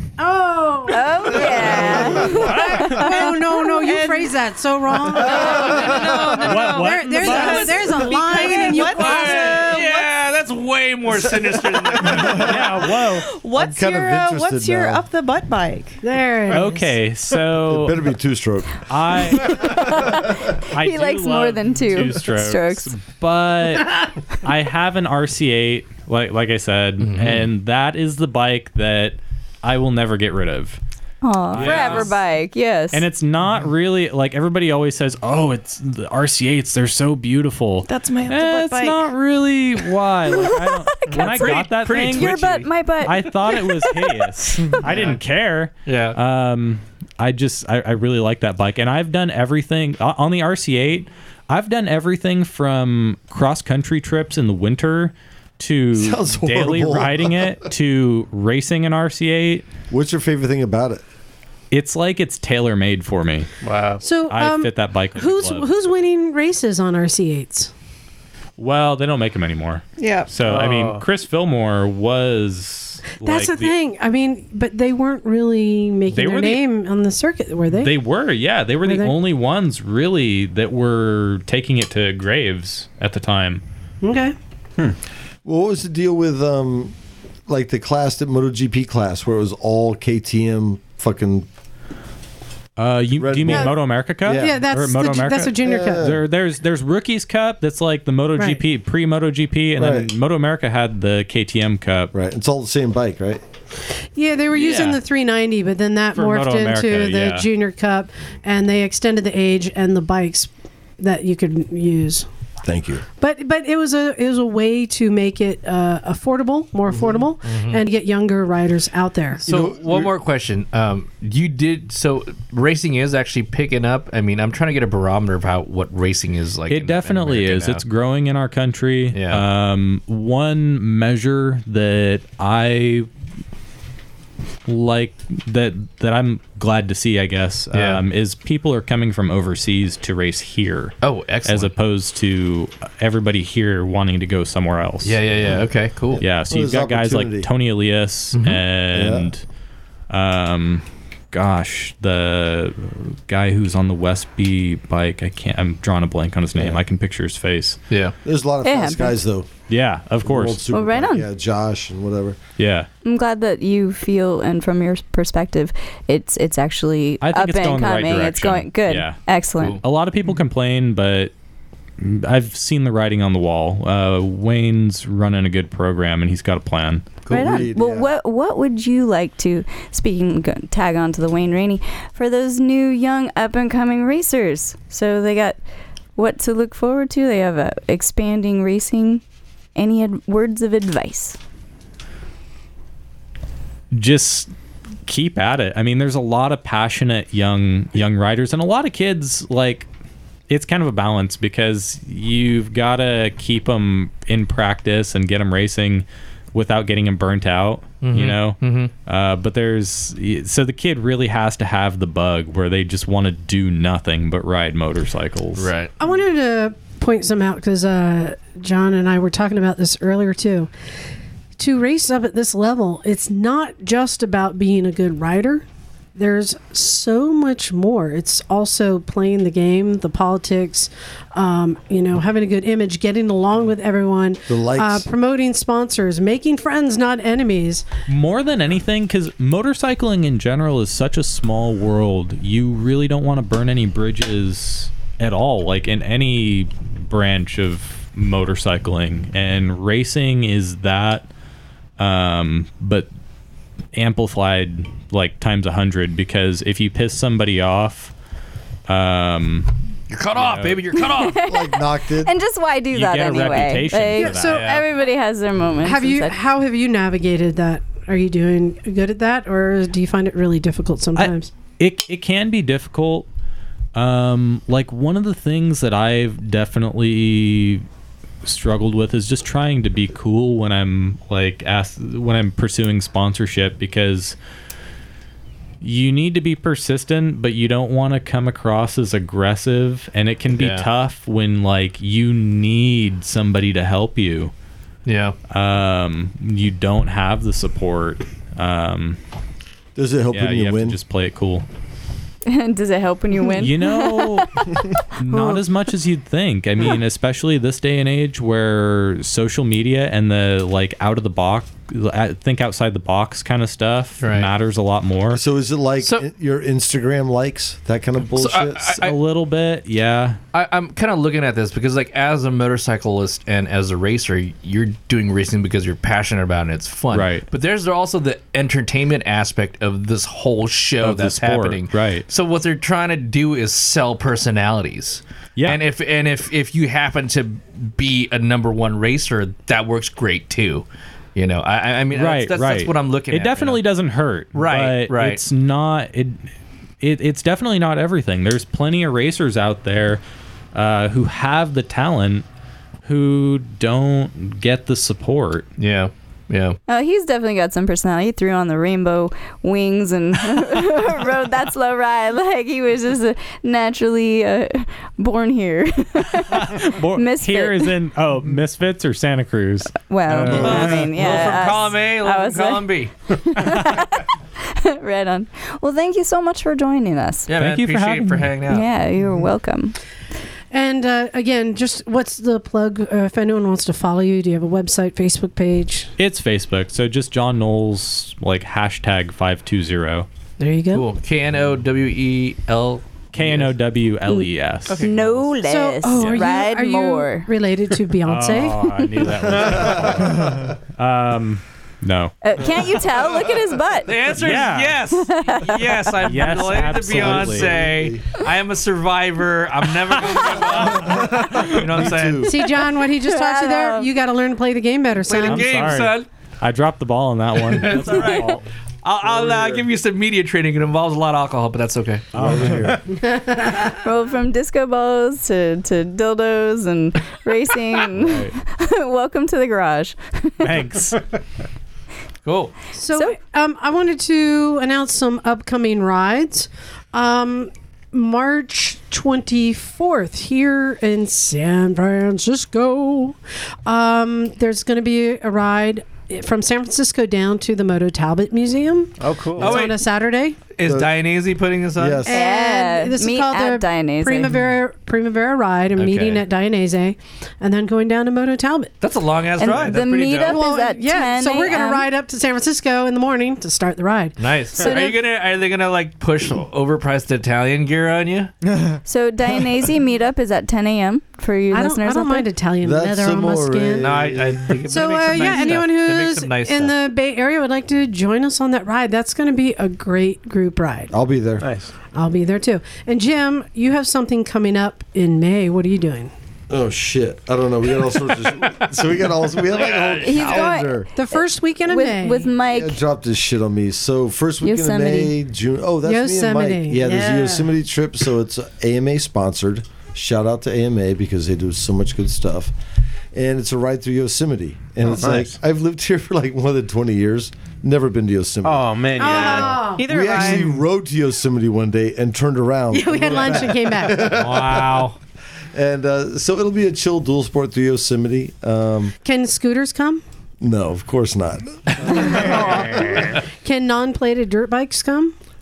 Oh oh yeah. no no no! You phrased that so wrong. There, What? there's a, there's a line, and you What? cross it. Uh, yeah, that's way more sinister than yeah, whoa. What's kind of your uh, interested what's your now. up the butt bike? There. It is. Okay, so Better be two stroke. I, I He do likes more love than two strokes, strokes. but I have an RC8, like like I said, and that is the bike that I will never get rid of. Aw, Forever bike, yes. And it's not really like everybody always says, "Oh, it's the RC8s; they're so beautiful." That's my up the Eh, butt it's bike. not really why. Like, I don't, when I got that pretty thing, your butt, my butt. I thought it was hideous. I didn't care. Yeah. Um, I just I, I really like that bike, and I've done everything o- on the RC8. I've done everything from cross country trips in the winter to Sounds daily horrible. riding it to racing an RC8. What's your favorite thing about it? It's like it's tailor made for me. Wow. So I um, fit that bike. like a who's glove. who's winning races on RC8s? Well, they don't make them anymore. Yeah. So I Oh. mean, Chris Fillmore was. That's like the thing. I mean, but they weren't really making They their were the- name on the circuit, were they? They were, yeah. They were, the they? only ones really that were taking it to graves at the time. okay. Well, what was the deal with um, like the class, that MotoGP class, where it was all KTM fucking? Uh, you Red do you mean Bull. Moto America Cup? Yeah. Yeah, Or that's Moto the, ju- that's America? a junior cup. There, there's there's rookies cup that's like the Moto Right. GP pre Moto GP, and Right. then Moto America had the KTM Cup. Right, it's all the same bike, right? Yeah, they were using Yeah. the 390, but then that For morphed Moto into America, the yeah. junior cup, and they extended the age and the bikes that you could use. Thank you. But but it was a it was a way to make it uh, affordable, more Mm-hmm. affordable, and get younger riders out there. So one more question. Um, you did so racing is actually picking up. I mean, I'm trying to get a barometer of how what racing is like. in- It in definitely America is. now. It's growing in our country. Yeah. Um, one measure that I like that that I'm glad to see, I guess, Yeah. um, is people are coming from overseas to race here. oh As excellent. opposed to everybody here wanting to go somewhere else. yeah, yeah, yeah. Okay, cool. Yeah, so Well, you've there's got guys like opportunity. Tony Elias and, um, gosh, the guy who's on the West B bike. I can't. I'm drawing a blank on his name. I can picture his face. yeah. There's a lot of It fast happens. guys though. Yeah, of World course. Super Well, right Bike, on. Yeah, Josh and whatever. Yeah, I'm glad that you feel, and from your perspective, it's it's actually I think up it's and going the right coming. it's direction. going good, Yeah. excellent. a lot of people complain, but I've seen the writing on the wall. Uh, Wayne's running a good program, and he's got a plan. right on. well, what what would you like to speaking go- tag on to the Wayne Rainey for those new young up and coming racers? So they got what to look forward to. They have a expanding racing. Any ad- words of advice? just keep at it. I mean, there's a lot of passionate young young riders and a lot of kids like it's kind of a balance because you've got to keep them in practice and get them racing without getting them burnt out, you Mhm, know? mhm. Uh, but there's so the kid really has to have the bug where they just want to do nothing but ride motorcycles. Right. I wanted to point some out because uh, John and I were talking about this earlier too. To race up at this level, it's not just about being a good rider. There's so much more. It's also playing the game, the politics, um, you know, having a good image, getting along with everyone, The likes. Uh, promoting sponsors, making friends, not enemies. More than anything, because motorcycling in general is such a small world, you really don't want to burn any bridges at all, like in any branch of motorcycling. And racing is that, um, but amplified like times a hundred because if you piss somebody off, um, you're cut off, baby. You're cut off. like knocked it. And just why do You that get a anyway? reputation Like, for that. So- everybody has their moments. Have and you? such. How have you navigated that? Are you doing good at that, or do you find it really difficult sometimes? it it can be difficult. Um, like one of the things that I've definitely struggled with is just trying to be cool when I'm like asked when I'm pursuing sponsorship because you need to be persistent, but you don't want to come across as aggressive, and it can be Yeah. tough when like you need somebody to help you yeah. um, you don't have the support. Um, Does it help yeah, when you you have win? To just play it cool. Does it help when you win? You know, not as much as you'd think. I mean, especially this day and age where social media and the like out of the box, I think outside the box kind of stuff Right. matters a lot more. So is it like i- your Instagram likes that kind of bullshit? I- a little bit, yeah. I, I'm kind of looking at this because, like, as a motorcyclist and as a racer, you're doing racing because you're passionate about it. and It's fun, Right. But there's also the entertainment aspect of this whole show Of the that's sport, happening, right. So what they're trying to do is sell personalities, Yeah. And if and if if you happen to be a number one racer, that works great too. You know, I, I- I mean, right, that's, that's, right. that's what I'm looking It at. you know? definitely doesn't hurt, Right, but right. It's not it, it. It's definitely not everything. There's plenty of racers out there uh, who have the talent who don't get the support. Yeah, yeah. Uh, he's definitely got some personality. He threw on the rainbow wings and rode that slow ride. Like he was just uh, naturally uh, born here. Bo- Misfit. Here is in oh Misfits or Santa Cruz. well, Uh, I mean, Little yeah. from us. column A, I little from was, uh, column B. right on. Well, thank you so much for joining us. Yeah, man. you for appreciate having for me. Mm-hmm. hanging out. Yeah, you're welcome. And uh, again, just what's the plug? Uh, if anyone wants to follow you, do you have a website, Facebook page? It's Facebook, so just John Knowles like hashtag five two zero There you go. Cool. K N O W E L. K N O W L E S. Okay. No So, less. oh, are you, ride are you more. related to Beyonce? Oh, I knew that. um, no. Uh, can't you tell? Look at his butt. The answer Yeah. is yes. Yes, I'm Yes, related absolutely. to Beyonce. I am a survivor. I'm never going to give up. You know what I'm saying? See, John, what he just taught you there? You got to learn to play the game better, Play the son. game, sorry. son. I dropped the ball on that one. That's all right. fault. I'll, I'll uh, give you some media training. It involves a lot of alcohol, but that's okay. Oh, Rolled from disco balls to, to dildos and racing. welcome to the garage. Thanks. Cool. So, So- um, I wanted to announce some upcoming rides. Um, March 24th here in San Francisco. Um, there's going to be a ride from San Francisco down to the Moto Talbot Museum. Oh, cool. Oh, It's wait. on a Saturday. Is Dianese putting this on? Yes. Yeah, And this meet is called at the Dianese. Primavera Primavera Ride. I'm meeting Okay. at Dianese, and then going down to Moto Talbot. That's a long ass And ride. the That's pretty meetup dope. is at yeah, 10 so we're gonna a.m.. ride up to San Francisco in the morning to start the ride. Nice. So are the- you gonna? Are they gonna like push overpriced Italian gear on you? So Dianese meetup is at 10 a.m. for you I don't, listeners. I don't out there. mind Italian That's leather on my amore. skin. No, I, I think it- So they make uh, some yeah, nice anyone stuff. They make who's some nice in stuff. the Bay Area would like to join us on that ride. That's going to be a great group ride. I'll be there. Nice. I'll be there too. And Jim, you have something coming up in May. What are you doing? Oh shit! I don't know. We got all sorts of. so we got all. We have like a whole He's going- calendar. The first weekend of May. with, with Mike. Yeah, dropped his shit on me. So first weekend in Yosemite. May, June. Oh, that's me and Yosemite. Mike. Yeah, there's Yeah. a Yosemite trip, so it's AMA sponsored. Shout out to AMA because they do so much good stuff. And it's a ride through Yosemite, and Oh, it's nice. like I've lived here for like more than 20 years. Never been to Yosemite. Oh man, Uh, yeah. Neither we have I. actually rode to Yosemite one day and turned around. yeah, we had lunch and came back. wow. And uh, so it'll be a chill dual sport through Yosemite. Um, Can scooters come? no, of course not. Can non-plated dirt bikes come?